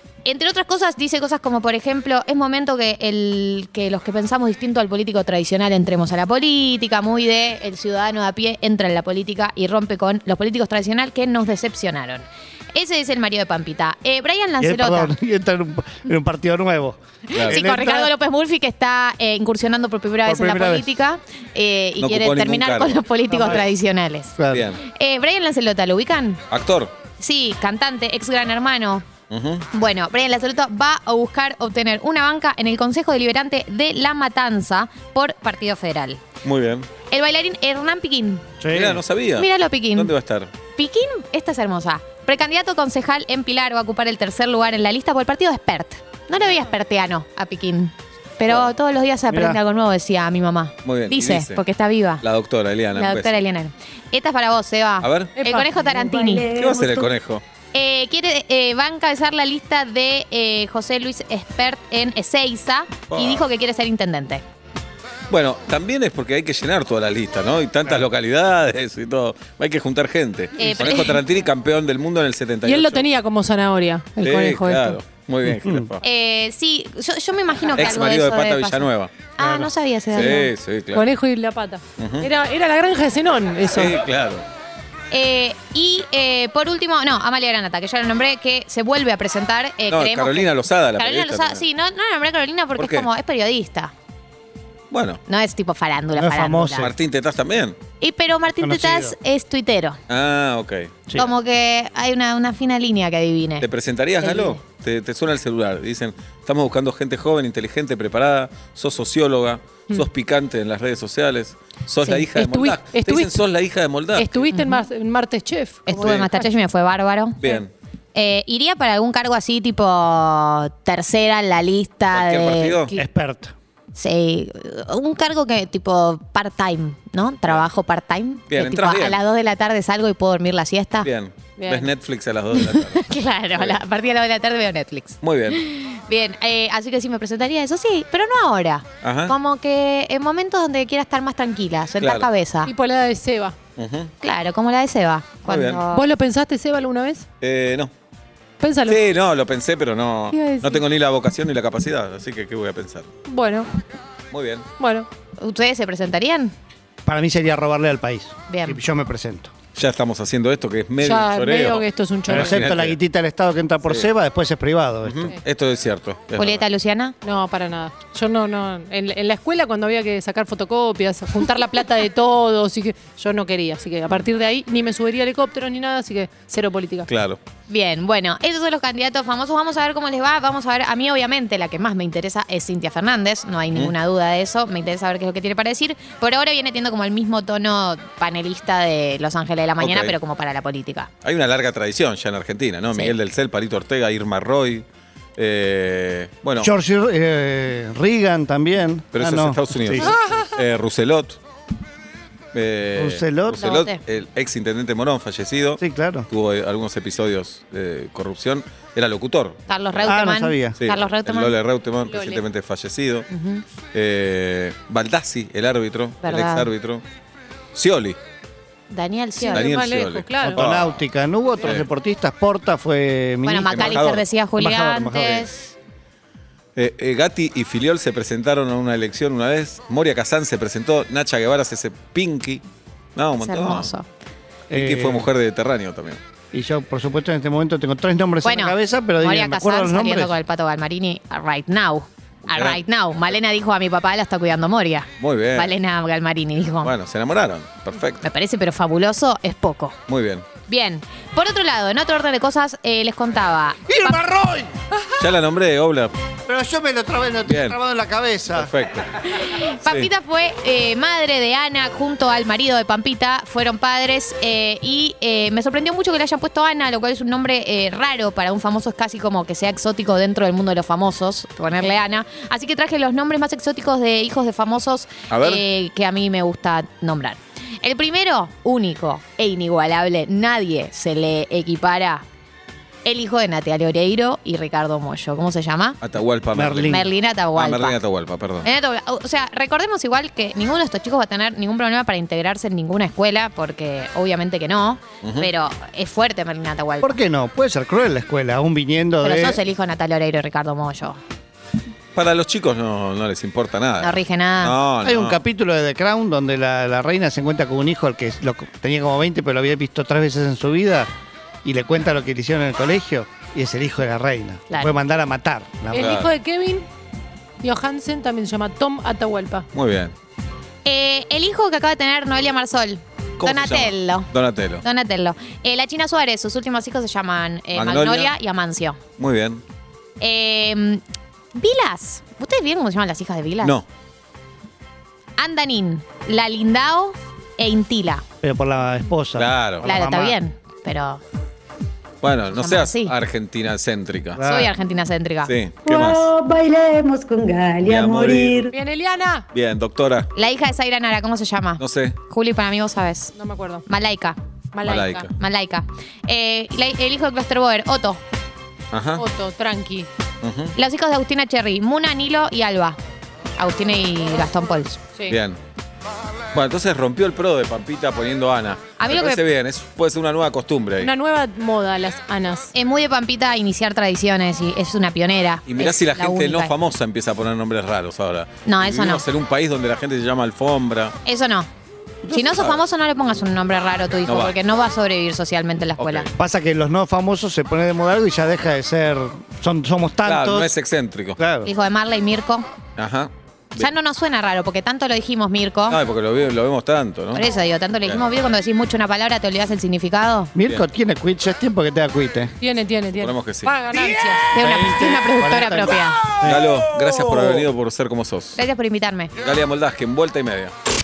entre otras cosas, dice cosas como, por ejemplo, es momento que, el, que los que pensamos distinto al político tradicional entremos a la política, muy de el ciudadano de a pie entra en la política y rompe con los políticos tradicionales que nos decepcionaron. Ese es el marido de Pampita. Eh, Brian Y él, Lancerota. perdón, y entra en un, en un partido nuevo. Claro. Sí, Él con entra- Ricardo López Murphy que está eh, incursionando por primera Por vez en primera la vez. política eh, y No quiere ocupó ningún terminar cargo. con los políticos No, no. tradicionales. Claro. Bien. Eh, Brian Lancelota, ¿lo ubican? Actor. Sí, cantante, ex gran hermano. Ujú. Bueno, Brian Lazarotto va a buscar obtener una banca en el Consejo Deliberante de La Matanza por Partido Federal. Muy bien. El bailarín Hernán Piquín. Sí. Mira, no sabía. Míralo, Piquín. ¿Dónde va a estar? Piquín, esta es hermosa. Precandidato concejal en Pilar va a ocupar el tercer lugar en la lista por el partido de Spert. No le veía esperteano a Piquín. Pero todos los días se aprende Mirá. algo nuevo, decía mi mamá. Muy bien, y Dice, dice. porque está viva. La, La doctora Eliana. un doctora beso. Eliana. Esta es para vos, Seba. A Eh, ver. El Epa. conejo Tarantini. ¿Qué va a hacer el conejo? Eh, quiere, eh, va a encabezar la lista de eh, José Luis Espert en Ezeiza Pa. y dijo que quiere ser intendente. Bueno, también es porque hay que llenar toda la lista, ¿no? Y tantas localidades y todo. Hay que juntar gente. Eh, pero- Conejo Tarantini, campeón del mundo en el 78. Y él lo tenía como zanahoria, el Sí, conejo claro. este. Muy bien, Jirafa. Eh, sí, yo, yo me imagino que Ex algo de marido eso de Pata debe pasar. Villanueva. Ah, no sabía ese dato. Sí, sí, claro. Conejo y la pata. era, era la granja de Zenón, eso. Sí, claro. Eh, y eh, por último, no, Amalia Granata, que ya la nombré, que se vuelve a presentar. eh, No, creemos Carolina que- Lozada, la Carolina periodista Lozada, sí, también. no, no la nombré a Carolina porque ¿Por qué? es como, es periodista. Bueno, No es tipo farándula, No es farándula. famosa. Martín Tetaz también. Y pero Martín Conocido. Tetaz es tuitero. Ah, ok. Sí. Como que hay una, una fina línea que adivine. ¿Te presentarías, Sí. Galo? Te, te suena el celular. Dicen, estamos buscando gente joven, inteligente, preparada. Sos socióloga, sos picante en las redes sociales. Sos Sí. la hija de Estuvi- Moldá. Te dicen, estuviste- sos la hija de Moldá. Estuviste en, Mar- en Martes Chef. Estuve Sí. en Masterchef y me fue bárbaro. Bien. Eh, iría para algún cargo así, tipo tercera en la lista. ¿Cualquier de- partido? que- Expert. Sí, un cargo que tipo part-time, ¿no? Trabajo part-time. Bien, que, tipo, entras a, bien. a las 2 de la tarde salgo y puedo dormir la siesta. Bien. Bien. Ves Netflix a las 2 de la tarde. Claro, Muy la- bien. a partir de las 2 de la tarde veo Netflix. Muy bien. Bien, eh, así que sí me presentaría eso, sí, pero no ahora. Ajá. Como que en momentos donde quiera estar más tranquila, sentar Claro. cabeza. Tipo la de Seba. Ujú. Claro, como la de Seba. Cuando... bien. ¿Vos lo pensaste, Seba, alguna vez? Eh, no. Pénsalo. Sí, no, lo pensé, pero no, ¿Qué iba a decir? no tengo ni la vocación ni la capacidad. Así que, ¿qué voy a pensar? Bueno, Muy bien. bueno. ¿Ustedes se presentarían? Para mí sería robarle al país. Bien. Y Yo me presento. Ya estamos haciendo esto que es medio ya choreo. veo que esto es un choreo. Pero acepto la guitita del Estado que entra por Sí. Seba, después es privado. esto. Ujú, Esto es cierto. es Julieta, verdad. Luciana. No, para nada. Yo no, no. En, en la escuela cuando había que sacar fotocopias, juntar la plata de todos, y que yo no quería. Así que a partir de ahí ni me subiría al helicóptero ni nada, así que cero política. Claro. Bien, bueno, esos son los candidatos famosos. Vamos a ver cómo les va. Vamos a ver, a mí obviamente la que más me interesa es Cintia Fernández. No hay ninguna duda de eso. Me interesa ver qué es lo que tiene para decir. Por ahora viene teniendo como el mismo tono panelista de Los Ángeles de la Mañana, Ok. pero como para la política. Hay una larga tradición ya en Argentina, ¿no? Sí. Miguel del Cel, Parito Ortega, Irma Roy. eh, bueno, George eh, Reagan también. pero Ah, eso no. es Estados Unidos. Sí. Eh, Rousselot. eh, Rousselot. Rousselot, La boté. el ex intendente Morón, fallecido. Sí, claro. Tuvo eh, algunos episodios de corrupción. Era locutor. Carlos Ah, no Reutemann. sabía. Sí, Carlos el Reutemann. Lole Reutemann, Lole. recientemente fallecido. Eh, Baldassi, el árbitro, el Verdad. ex árbitro. Scioli. Daniel Sí, Scioli. Daniel más lejos, Scioli. claro. Autonáutica. No hubo otros Sí. deportistas. Porta fue Bueno, ministro. Macalister embajador. decía Julián Embajador, embajador. antes. Eh, eh, Gatti y Filiol se presentaron a una elección una vez. Moria Kazán se presentó. Nacha Guevara se hace Pinky. No, un Es montón. hermoso. Pinky Eh, fue mujer de Terráneo también. Y yo, por supuesto, en este momento tengo tres nombres en Bueno, la cabeza, pero Moria díganme, ¿me acuerdo Casán los saliendo nombres? con el pato Galmarini a right now. A Mirá. right now. Malena dijo a mi papá, la está cuidando Moria. Muy bien. Malena Galmarini dijo. Bueno, se enamoraron. Perfecto. Me parece, pero fabuloso es poco. Muy bien. Bien. Por otro lado, en otro orden de cosas, eh, les contaba. ¡Irma Roy! Ya la nombré, Obla. Pero yo me lo trabé, lo tengo Bien. trabado en la cabeza. Perfecto. Pampita fue eh, madre de Ana junto al marido de Pampita. Fueron padres eh, y eh, me sorprendió mucho que le hayan puesto Ana, lo cual es un nombre eh, raro para un famoso. Es casi como que sea exótico dentro del mundo de los famosos, ponerle Ana. Así que traje los nombres más exóticos de hijos de famosos A ver. eh, que a mí me gusta nombrar. El primero, único e inigualable, nadie se le equipara. El hijo de Natalia Oreiro y Ricardo Mollo. ¿Cómo se llama? Atahualpa Merlín. Merlina Ah, Atahualpa. Eh. Merlín Atahualpa, perdón. En otro- O sea, recordemos igual que ninguno de estos chicos va a tener ningún problema para integrarse en ninguna escuela, porque obviamente que no, pero es fuerte Merlina Atahualpa. ¿Por qué no? Puede ser cruel la escuela, aún viniendo Pero de... sos el hijo de Natalia Oreiro y Ricardo Mollo. Para los chicos no, no les importa nada. No rige nada. Ah. No, Hay no. un capítulo de The Crown donde la, la reina se encuentra con un hijo al que lo- tenía como 20, pero lo había visto tres veces en su vida, y le cuenta lo que le hicieron en el colegio, y es el hijo de la reina. Lo Claro. puede mandar a matar. la El madre. hijo de Kevin Johansen también se llama Tom Atahualpa. Muy bien. Eh, el hijo que acaba de tener Noelia Marsol. ¿Cómo se llama? Donatello. Donatello. Donatello. Eh, la China Suárez, sus últimos hijos se llaman eh, Magnolia. Magnolia. y Amancio. Muy bien. Eh, Vilas. ¿Ustedes vieron cómo se llaman las hijas de Vilas? No. Andanín, La Lindao e Intila. Pero por la esposa. Claro. Por la Claro, está mamá. bien, pero Bueno, no llama seas así. argentina céntrica. Ah. soy argentina céntrica. Sí, ¿qué más? bailemos con Galia a morir. Bien, Eliana. Bien, doctora. La hija de Zaira Nara, ¿cómo se llama? No sé. Juli, para mí vos sabés. No me acuerdo. Malaika. Malaika. Malaika. Malaika. Eh, la- el hijo de Klosterboer, Otto. Ajá. Otto, tranqui. ujú. Los hijos de Agustina Cherry, Muna, Nilo y Alba. Agustina y Gastón Pols. Sí. Bien. Bueno, entonces rompió el pro de Pampita poniendo Ana. A mí Me lo que- parece bien, es- puede ser una nueva costumbre ahí. Una nueva moda, las Anas. Es muy de Pampita iniciar tradiciones y es una pionera. Y mirá Es si la, gente única. no famosa empieza a poner nombres raros ahora. No, eso Vivimos en un país donde la gente se llama alfombra. Eso no. Si no sos famoso, no le pongas un nombre raro a tu hijo, No va. porque no va a sobrevivir socialmente en la escuela. Ok. Pasa que los no famosos se ponen de moda algo y ya deja de ser. Son, somos tantos. Claro, no es excéntrico. Claro. Hijo de Marla y Mirko. Ajá. Ya no nos suena raro, porque tanto lo dijimos, Mirko. No, porque lo, vi- lo vemos tanto, ¿no? Por eso digo, tanto lo dijimos, Mirko, cuando decís mucho una palabra, te olvidas el significado. Mirko tiene quit, ya es tiempo que te da quit, eh. Tiene, tiene, tiene. Ponemos que sí. Paga ganancias. Tiene una, tiene una productora 40. propia. Galo, gracias por haber venido, por ser como sos. Gracias por invitarme. Galia Moldasque, en vuelta y media.